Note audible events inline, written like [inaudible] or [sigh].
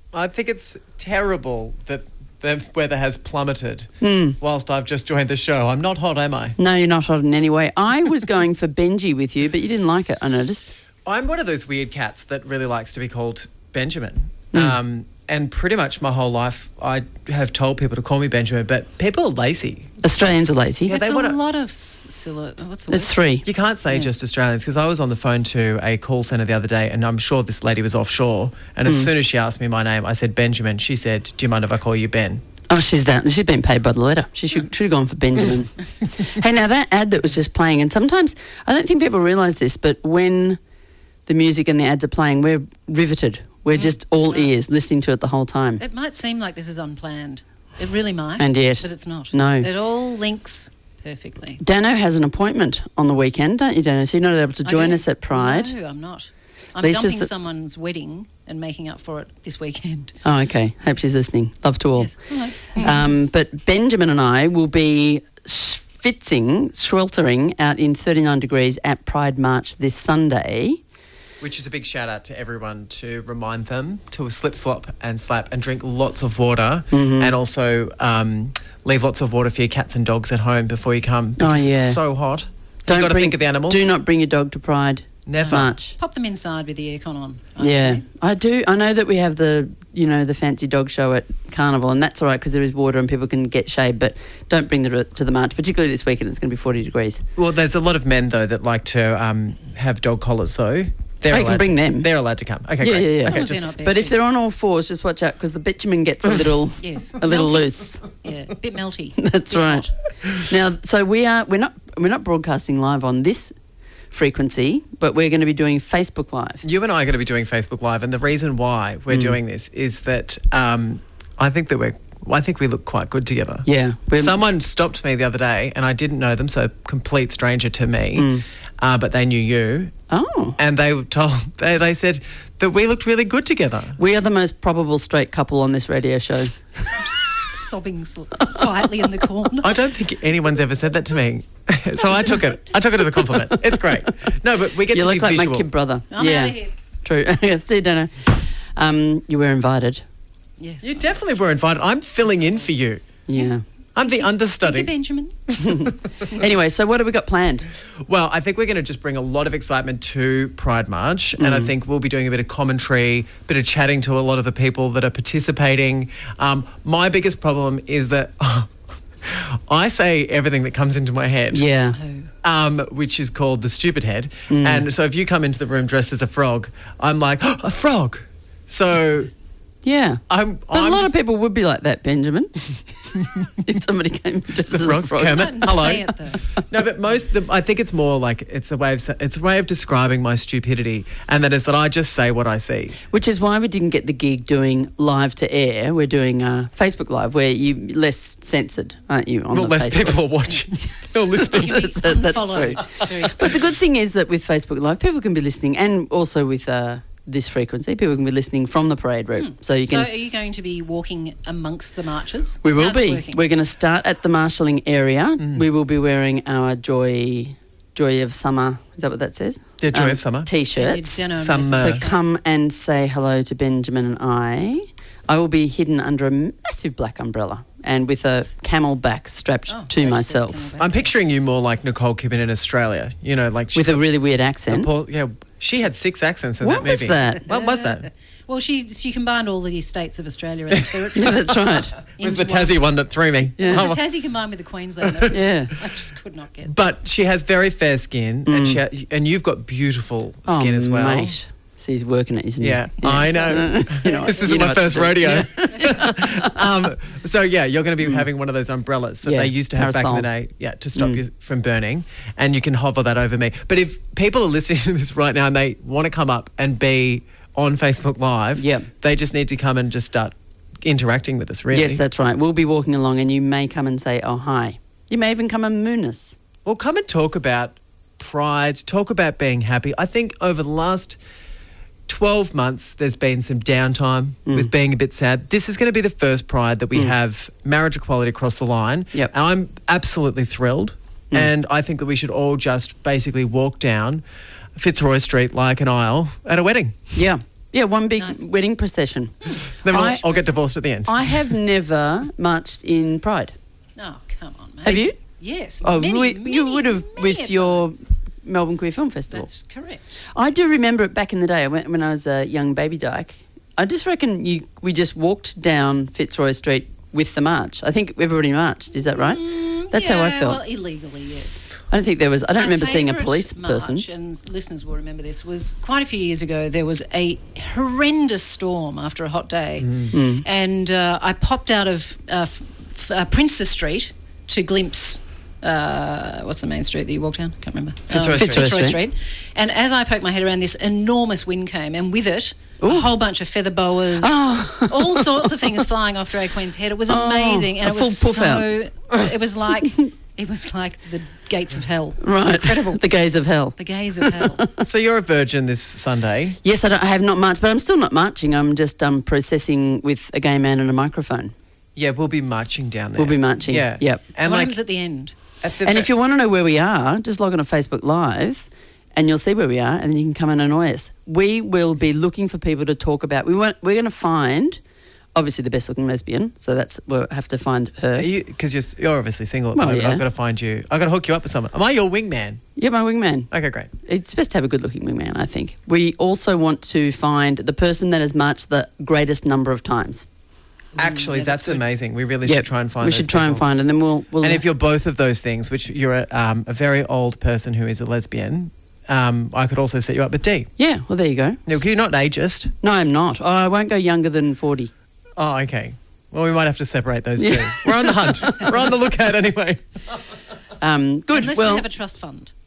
I think it's terrible that the weather has plummeted whilst I've just joined the show. I'm not hot, am I? No, you're not hot in any way. I was going for Benji with you, but you didn't like it, I noticed. I'm one of those weird cats that really likes to be called Benjamin. Um, and pretty much my whole life, I have told people to call me Benjamin, but people are lazy. Australians are lazy. Yeah, it's they a wanna- lot of s- silo- what's the word? There's three. You can't say just Australians because I was on the phone to a call center the other day, and I'm sure this lady was offshore. And as soon as she asked me my name, I said Benjamin. She said, "Do you mind if I call you Ben?" Oh, she's that. She's been paid by the letter. She Mm. should, should have gone for [laughs] Benjamin. hey, now that ad that was just playing, and sometimes I don't think people realise this, but when the music and the ads are playing, we're riveted. We're just all ears, listening to it the whole time. Mm. It might seem like this is unplanned. It really might. And yet- but it's not. no. it all links perfectly. Dano has an appointment on the weekend, don't you, Dano? So you're not able to I join don't- us at Pride. No, I'm not. I'm Lisa's dumping the- someone's wedding and making up for it this weekend. Oh, okay. Hope she's listening. Love to all. Yes. Hello. [laughs] Um, but Benjamin and I will be schwitzing, sweltering out in 39 degrees at Pride March this Sunday. Which is a big shout out to everyone to remind them to slip, slop, and slap and drink lots of water and also um, leave lots of water for your cats and dogs at home before you come. because yeah. It's so hot. You've got to bring- think of the animals. Do not bring your dog to Pride. Never. March. Pop them inside with the aircon on. Yeah, I do. I know that we have the you know the fancy dog show at Carnival, and that's all right because there is water and people can get shade. But don't bring the to the march, particularly this weekend. It's going to be forty degrees. Well, there's a lot of men though that like to um, have dog collars though. They're Oh, you can allowed bring to- them. They're allowed to come. Okay, Yeah, great. yeah, yeah. Okay, As long as just- they're not But if they're on all fours, just watch out because the bitumen gets a [laughs] little Yes. a little Melty. loose. Yeah, a bit melty. [laughs] That's Bit right. hot. Now, so we are we're not we're not broadcasting live on this frequency, but we're going to be doing Facebook Live. You and I are going to be doing Facebook Live, and the reason why we're Mm. doing this is that um, I think that we're. I think we look quite good together. Yeah, we're- Someone stopped me the other day, and I didn't know them, so complete stranger to me. Uh, but they knew you, Mm. Oh, and they were told [laughs] they, they said that we looked really good together. we are the most probable straight couple on this radio show. Sobbing sl- quietly in the corner. [laughs] I don't think anyone's ever said that to me, [laughs] so I took it. I took it as a compliment. It's great. No, but we get You to look be like visual. my kid brother. I'm yeah, outta here. true. [laughs] Yeah, See, Dana, um, you were invited. Yes. You definitely were invited. I'm filling in for you. [laughs] Yeah. I'm the Hey, [laughs] understudy. Benjamin. Anyway, so what have we got planned? Well, I think we're going to just bring a lot of excitement to Pride March, and Mm. I think we'll be doing a bit of commentary, bit of chatting to a lot of the people that are participating. Um, my biggest problem is that [laughs] I say everything that comes into my head. Yeah. Mm. Um, which is called the stupid head. And so if you come into the room dressed as a frog, I'm like, "Oh, a frog. So Yeah. I'm. but I'm a lot just- of people would be like that, [laughs] Benjamin. if somebody came just as a Frog's frog. Kermit. Don't Hello. say it, though. [laughs] No, but most. The, I think it's more like it's a way of sa- it's a way of describing my stupidity, and that is that I just say what I see. Which is why we didn't get the gig doing live to air. We're doing uh, Facebook Live, where you less censored, aren't you? On Well, the less Facebook. people are watching [laughs] or listening. You'll be That's- that's unfollowed true. very soon. But the good thing is that with Facebook Live, people can be listening, and also with uh, this frequency, people can be listening from the parade route. So you Hmm. So can. are you going to be walking amongst the marches? we will How's be. It working? We're going to start at the marshalling area. Mm. We will be wearing our joy, joy of summer. Is that what that says? Um, Yeah, Joy of Summer. T-shirts. Your denim Some, is- uh, So come and say hello to Benjamin and I. I will be hidden under a massive black umbrella and with a camel back strapped Oh, to I myself I'm picturing you more like Nicole Kidman in Australia. You know, like she, with a really weird accent. Paul, yeah, she had six accents in What that movie. was that? What was that? Well, she she combined all the states of [laughs] Australia and territory. yeah, [laughs] that's right. [laughs] It was into the Tassie one that threw me. It Oh, was the Tassie combined with the Queensland. though. [laughs] Yeah. I just could not get. but she has very fair skin, and she ha- and you've got beautiful skin Mm. oh, as well. mate. So he's working it, isn't he? Yeah, Yes. Uh, I know. [laughs] You know what- this you isn't know my what to first do. rodeo. Yeah. [laughs] Mm. um, so yeah, you're going to be having one of those umbrellas that Yeah, they used to have back in the parasol. day, yeah, to stop Mm. you from burning, and you can hover that over me. But if people are listening to this right now and they want to come up and be on Facebook Live, Yep. they just need to come and just start interacting with us. Really, Yes, that's right. We'll be walking along and you may come and say, oh, hi. You may even come and moon us. Well, come and talk about pride, talk about being happy. I think over the last 12 months, there's been some downtime Mm. with being a bit sad. This is going to be the first pride that we have marriage equality across the line. Yep. Mm. And I'm absolutely thrilled. And I think that we should all just basically walk down Fitzroy Street like an aisle at a wedding. Yeah. Yeah, one big Nice. wedding procession. [laughs] Then we'll I- all get divorced at the end. I have never marched in Pride. Oh come on, mate. Have you? Yes. Oh, many, we- you many, would have many a with time. your Melbourne Queer Film Festival. That's correct. I do remember it back in the day when, when I was a young baby dyke. I just reckon you, we just walked down Fitzroy Street with the march. I think everybody marched. Is that right? That's how I Mm, Yeah, felt. Well, illegally, yes. I don't think there was. I don't My remember seeing a favourite police person. march, And listeners will remember this was quite a few years ago. There was a horrendous storm after a hot day, Mm. Mm. and uh, I popped out of uh, f- f- uh, Princess Street to glimpse. Uh, what's the main street that you walk down? Can't remember. Oh, Fitzroy Street. Fitzroy Fitzroy Street. And as I poked my head around, this enormous wind came, and with it, a whole bunch of feather boas, Oh. all sorts of things flying off drag queen's head. [laughs] It was amazing, and a it was full puff out. so. It was like it was like the gates of hell. It was Right. [laughs] incredible. the gaze of hell. The gaze [laughs] of hell. [laughs] so you're a virgin this Sunday. Yes, I, don't, I have not marched, but I'm still not marching. I'm just um, processing with a gay man and a microphone. Yeah, we'll be marching down there. We'll be marching, Yeah. yep. And what like happens at the end? at the and if you want to know where we are, just log on to Facebook Live and you'll see where we are, and then you can come and annoy us. We will be looking for people to talk about. We want, we're going to find, obviously, the best looking lesbian. So that's we'll have to find her. Because you, are you're obviously single at the Well, moment. yeah. I've got to find you. I've got to hook you up with someone. Am I your wingman? You're my wingman. Okay, great. It's best to have a good looking wingman, I think. We also want to find the person that has marched the greatest number of times. Actually, that's, amazing. We really Yeah, should try and find. We those should try and people. find, and then we'll. we'll And if you're both of those things, which you're a, um, a very old person who is a lesbian, um, I could also set you up with D. yeah, well, there you go. No, you're not an ageist. No, I'm not. Oh, I won't go younger than forty. Oh, okay. Well, we might have to separate those two. Yeah. We're on the hunt. We're on the [laughs] lookout anyway. Um, good. Unless well, they have a trust fund.